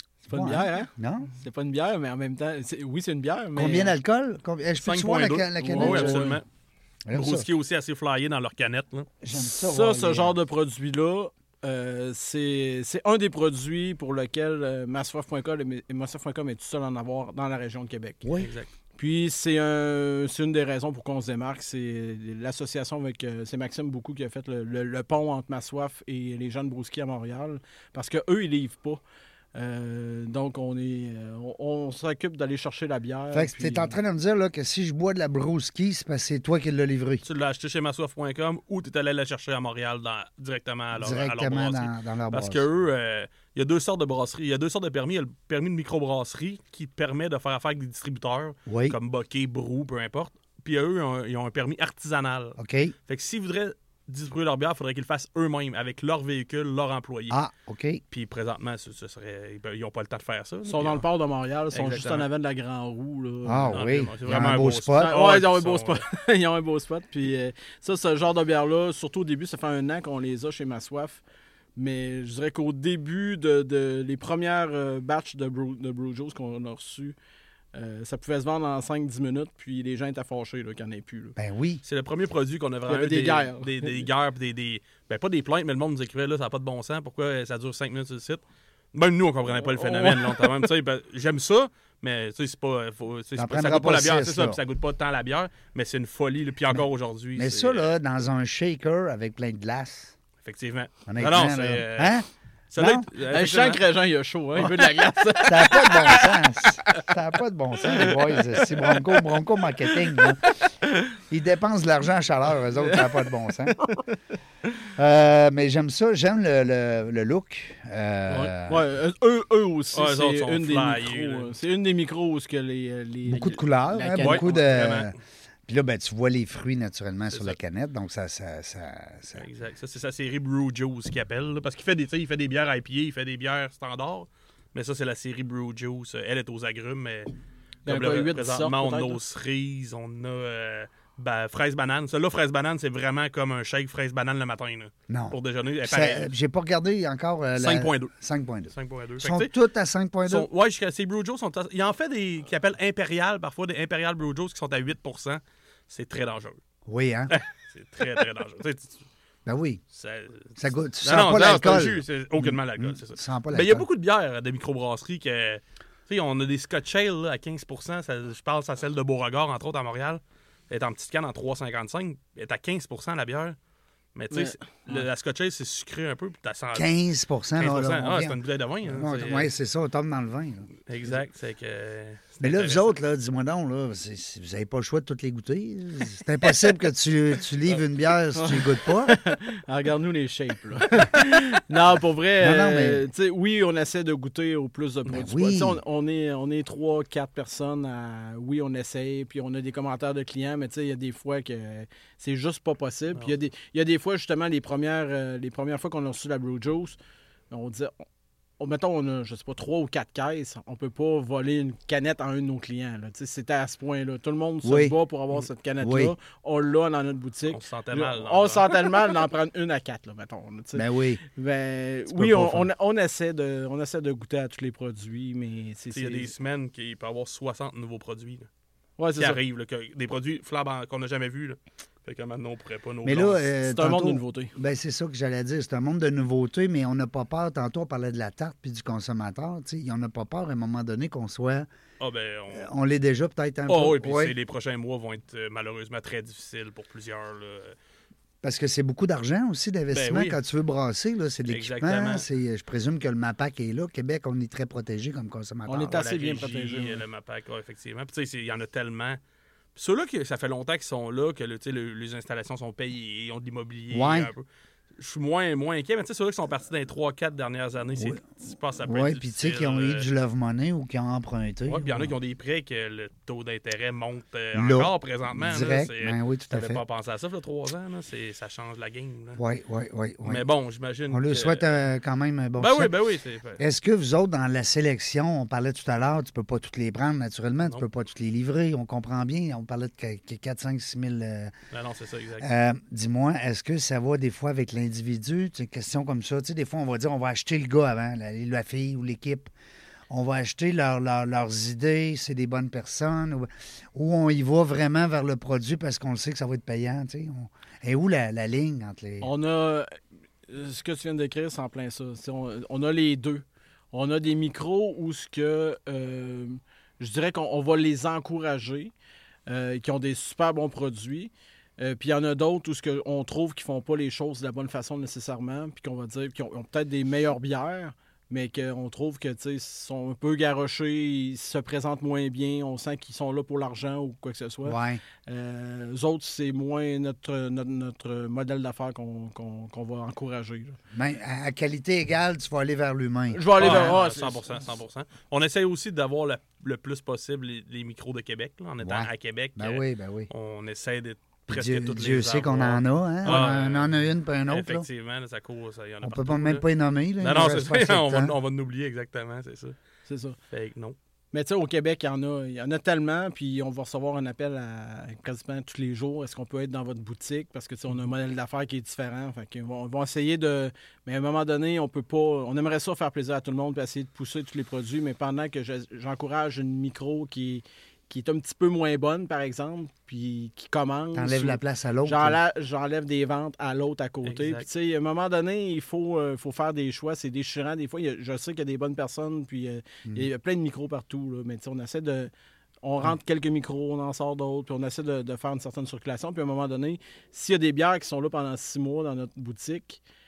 C'est pas une bière, hein? Non? C'est pas une bière, mais en même temps, c'est- oui, c'est une bière. Mais... euh, Combien d'alcool? Combien- Eh, Je peux-tu voir la, 5.2. ca- la canette? Oui, Ouais, absolument. J'aime ça. Brouski aussi assez flyé dans leur canette. là. J'aime ça, Ça, voir ce les- genre de produit-là, euh, c'est c'est un des produits pour lequel euh, Massoif.com est- et Massoif.com est tout seul à en avoir dans la région de Québec. Oui. Exact. Puis c'est un- c'est une des raisons pour qu'on se démarque, c'est l'association avec euh, c'est Maxime Beaucoup qui a fait le, le- le pont entre Massoif et les gens de Brouski à Montréal, parce que eux ils livrent pas. Euh, donc on est euh, on, on s'occupe d'aller chercher la bière. Fait que puis- t'es en train de me dire là, que si je bois de la brouski, c'est parce que c'est toi qui l'as livré. Tu l'as acheté chez massoif.com ou tu es allé la chercher à Montréal dans- directement à leur, à leur directement brasserie. dans, dans leur Parce brasse. que eux, euh, il y a deux sortes de brasseries. Il y a deux sortes de permis. Il y a le permis de microbrasserie qui te permet de faire affaire avec des distributeurs Oui. comme Bokeh, Brou, peu importe. Puis eux, ils ont, un- ils ont un permis artisanal. OK. Fait que s'ils voudraient distribuer leur bière, il faudrait qu'ils le fassent eux-mêmes avec leur véhicule, leur employé. Ah, OK. Puis présentement, ce, ce serait, ils peuvent- ils n'ont pas le temps de faire ça. Ils sont dans le port de Montréal, ils sont juste en Exactement. avant de la Grand Roue. là. Ah non, oui. non, c'est Il y a vraiment un beau spot. Ouais, ouais, ils ont un ils beau sont- spot. ils ont un beau spot. Puis euh, ça, ce genre de bière-là, surtout au début, ça fait un an qu'on les a chez Ma Soif. Mais je dirais qu'au début de, de- les premières euh, batches de Brew, de Brew Juice qu'on a reçues, euh, ça pouvait se vendre en 5-10 minutes, puis les gens étaient fâchés là, qu'il n'y en ait plus. là. Ben oui. C'est le premier produit qu'on a vraiment avait eu des guerres. Des, des guerres, pis des, des- ben, pas des plaintes, mais le monde nous écrivait là, ça n'a pas de bon sens, pourquoi euh, ça dure 5 minutes sur le site. Même nous, on comprenait Oh, pas le phénomène longtemps même. Tu sais, ben, J'aime ça, mais tu sais, c'est pas, euh, faut- tu sais, T'en c'est pas- ça prendras goûte pas pas la bière, six, c'est ça, là. puis ça goûte pas tant la bière, mais c'est une folie. là. Puis encore aujourd'hui. Mais c'est- ça, là, dans un shaker avec plein de glace. Effectivement. Honnêtement, non, c'est, là. euh, Hein? Ça doit Non? être- euh, Hey, je sens que Régent, il a chaud, hein, il veut de la glace. Ça n'a pas de bon sens. Ça n'a pas de bon sens, les boys. C'est Bronco, Bronco Marketing. là. Ils dépensent de l'argent à chaleur, eux autres. Ça n'a pas de bon sens. Euh, mais j'aime ça, j'aime le, le- le look. Euh, Ouais, euh, eux, eux aussi, Ouais, eux autres c'est sont une, des flyés, micros, là. euh, c'est une des micros où ce que les, les- Beaucoup de couleurs, la hein, canette, beaucoup de. ouais, vraiment. Puis là, ben, tu vois les fruits naturellement sur ça. la canette, donc ça. ça, ça, ça- Exact. Ça, c'est sa série Brew Juice qu'il appelle. là, parce qu'il fait des, tu sais, il fait des bières IPA, il fait des bières standards. Mais ça, c'est la série Brew Juice. Euh, Elle est aux agrumes, mais Il y en a comme quoi, le- huit présentement, sortes, on a peut-être, aux cerises, on a euh, ben, fraise banane. Celle-là, fraise banane, c'est vraiment comme un shake fraise banane le matin. là, Non. pour déjeuner. Elle est Ça- euh, pareille. J'ai pas regardé encore. euh, la- 5.2. 5.2. 5.2. Ils Fait sont que, tu sais, toutes à 5.2. sont- ouais, jusqu'à ces Brew Juice sont. à- Il en fait des qui appellent impérial, parfois des impérial Brew Juice qui sont à 8 C'est très dangereux. Oui, hein? C'est très, très dangereux. Tu sais, tu- ben oui. ça, Ça goûte. Tu Non, sens non, pas non, c'est un l'alcool. jus, c'est aucunement l'alcool, Mm, c'est ça. tu sens pas Ben, il y a l'alcool. beaucoup de bières de microbrasseries que. Tu sais, on a des Scotch Ale là, à 15 ça, Je parle à celle de Beauregard, entre autres, à Montréal. Elle est en petite canne en 3,55. Elle est à 15 la bière. Mais tu sais, Mais- c'est- le- la Scotch Ale, c'est sucré un peu. Puis t'as 100 15 là, là, on ah, c'est vient- une bouteille de vin. hein, Bon, c'est- ouais, c'est ça, on tombe dans le vin. là. Exact. C'est que. c'est Mais là, vous intéressant. autres, là, dis-moi donc, là, c'est- c'est- vous n'avez pas le choix de toutes les goûter. C'est impossible que tu, tu livres une bière si tu ne goûtes pas. Ah, Regarde-nous les shapes, là. non, pour vrai, Non, non, euh, mais- Ben tu sais, oui, on essaie de goûter au plus de produits. oui. Tu sais, On, on est, on est trois, quatre personnes. à- oui, on essaie, puis on a des commentaires de clients, mais tu sais, il y a des fois que c'est juste pas possible. Puis il y, a des- il y a des fois, justement, les premières, euh, les premières fois qu'on a reçu la Brew Juice, on disait... on- Mettons, on a, je sais pas, trois ou quatre caisses. On peut pas voler une canette à un de nos clients. là. Tu sais, C'était à ce point-là. Tout le monde se Oui. bat pour avoir cette canette-là. Oui. On l'a dans notre boutique. On se sentait Là, mal. On sentait le mal d'en prendre une à quatre, là, mettons. là, tu sais. Ben oui. Ben, Tu oui, peux pas on, on, on essaie de, on essaie de goûter à tous les produits, mais c'est. Tu sais, Il y a c'est- des semaines qu'il peut y avoir 60 nouveaux produits là, Ouais, c'est qui ça. arrivent. là, que- des produits flambants qu'on n'a jamais vus. là. Fait que maintenant, on pourrait pas nos Mais là, gens- euh, C'est un monde de tantôt- nouveautés. Ben, c'est ça que j'allais dire. C'est un monde de nouveautés, mais on n'a pas peur. Tantôt, on parlait de la tarte puis du consommateur. tu sais, On n'a pas peur à un moment donné qu'on soit. Ah, ben, on- On l'est déjà peut-être Euh, un Ah peu. oui, puis Ouais, c'est- les prochains mois vont être euh, malheureusement très difficiles pour plusieurs. là. Parce que c'est beaucoup d'argent aussi d'investissement Ben oui. quand tu veux brasser. là, C'est de l'équipement. Exactement. c'est- Je présume que le MAPAC est là. Québec, on est très protégé comme consommateur. On est à- Assez La bien régie, euh, protégé, ouais. Le MAPAC, ouais, effectivement. Puis tu sais, c'est- il y en a tellement. Puis Ceux-là, que ça fait longtemps qu'ils sont là, que le- tu sais, le- les installations sont payées, ils ont de l'immobilier. Ouais. un peu. Je suis moins, moins inquiet, mais tu sais, ceux-là qui sont partis dans les 3-4 dernières années, c'est, Ouais. je pense que ça peut Oui, être puis tu sais, qui difficile, ont eu euh, du love money ou qui ont emprunté. ouais, puis il y en a qui ont des prêts que le taux d'intérêt monte euh, encore présentement. là. Direct, C'est- ben oui, tout à t'avais fait. pas pensé à ça, là, 3 ans. là. C'est- ça change la game. là. Oui, oui, oui. oui. Mais bon, j'imagine. On leur que- souhaite euh, quand même un bon Ben oui, succès. ben oui. c'est- Est-ce que vous autres, dans la sélection, on parlait tout à l'heure, tu peux pas toutes les prendre naturellement, tu Non. peux pas toutes les livrer, on comprend bien, on parlait de qu- qu- 4, 5, 6 000. euh, Ben non, c'est ça, exact. euh, Dis-moi, est-ce que ça va des fois avec l'individu? C'est une question comme ça. Tu sais, des fois, on va dire, on va acheter le gars avant, la, la fille ou l'équipe. On va acheter leur- leur- leurs idées, c'est des bonnes personnes. Ou, ou on y va vraiment vers le produit parce qu'on le sait que ça va être payant. tu sais. On- Et où la, la ligne entre les... On a. euh, Ce que tu viens de décrire, c'est en plein ça. C'est- On, on a les deux. On a des micros où ce que. euh, je dirais qu'on on va les encourager, euh, qui ont des super bons produits. Euh, puis il y en a d'autres où ce que on trouve qu'ils font pas les choses de la bonne façon nécessairement, puis qu'on va dire qu'ils ont, ont peut-être des meilleures bières, mais qu'on trouve que tu sais, ils sont un peu garochés, ils se présentent moins bien, on sent qu'ils sont là pour l'argent ou quoi que ce soit. Ouais. Euh, eux autres, c'est moins notre, notre, notre modèle d'affaires qu'on qu'on- qu'on va encourager. là. Ben, à, à qualité égale, tu vas aller vers l'humain. Je vais aller Ah, vers. ouais, ah, c'est- 100%, 100%. On essaie aussi d'avoir le, le plus possible les, les micros de Québec, là, en étant Ouais. à Québec. Ben euh, oui, ben oui. On essaie de presque Dieu, toutes Dieu les sait qu'on en a, hein? on Ah, en- on en a une puis un autre, là. Effectivement, là, ça court, ça, il y en a On peut partout, pas, même là. pas les nommer, là. Non, il non, nous reste c'est pas ça. assez On de va, temps. on va l'oublier exactement, c'est ça. C'est ça. Fait que non. Mais tu sais, au Québec, il y, en a, il y en a tellement, puis on va recevoir un appel à quasiment tous les jours. Est-ce qu'on peut être dans votre boutique? Parce que tu sais, on a un modèle d'affaires qui est différent. Fait qu'ils vont- on va essayer de. Mais à un moment donné, on peut pas. On aimerait ça faire plaisir à tout le monde, puis essayer de pousser tous les produits. Mais pendant que je- j'encourage une micro qui, qui est un petit peu moins bonne, par exemple, puis qui commence. T'enlèves ou- la place à l'autre. là. J'enlève, j'enlève des ventes à l'autre à côté. Exact. Puis, tu sais, à un moment donné, il faut, euh, faut faire des choix. C'est déchirant. Des fois, il y a- je sais qu'il y a des bonnes personnes, puis euh, Mm. il y a plein de micros partout. là. mais, tu sais, on essaie de. On rentre quelques micros, on en sort d'autres, puis on essaie de, de faire une certaine circulation. Puis, à un moment donné, s'il y a des bières qui sont là pendant six mois dans notre boutique,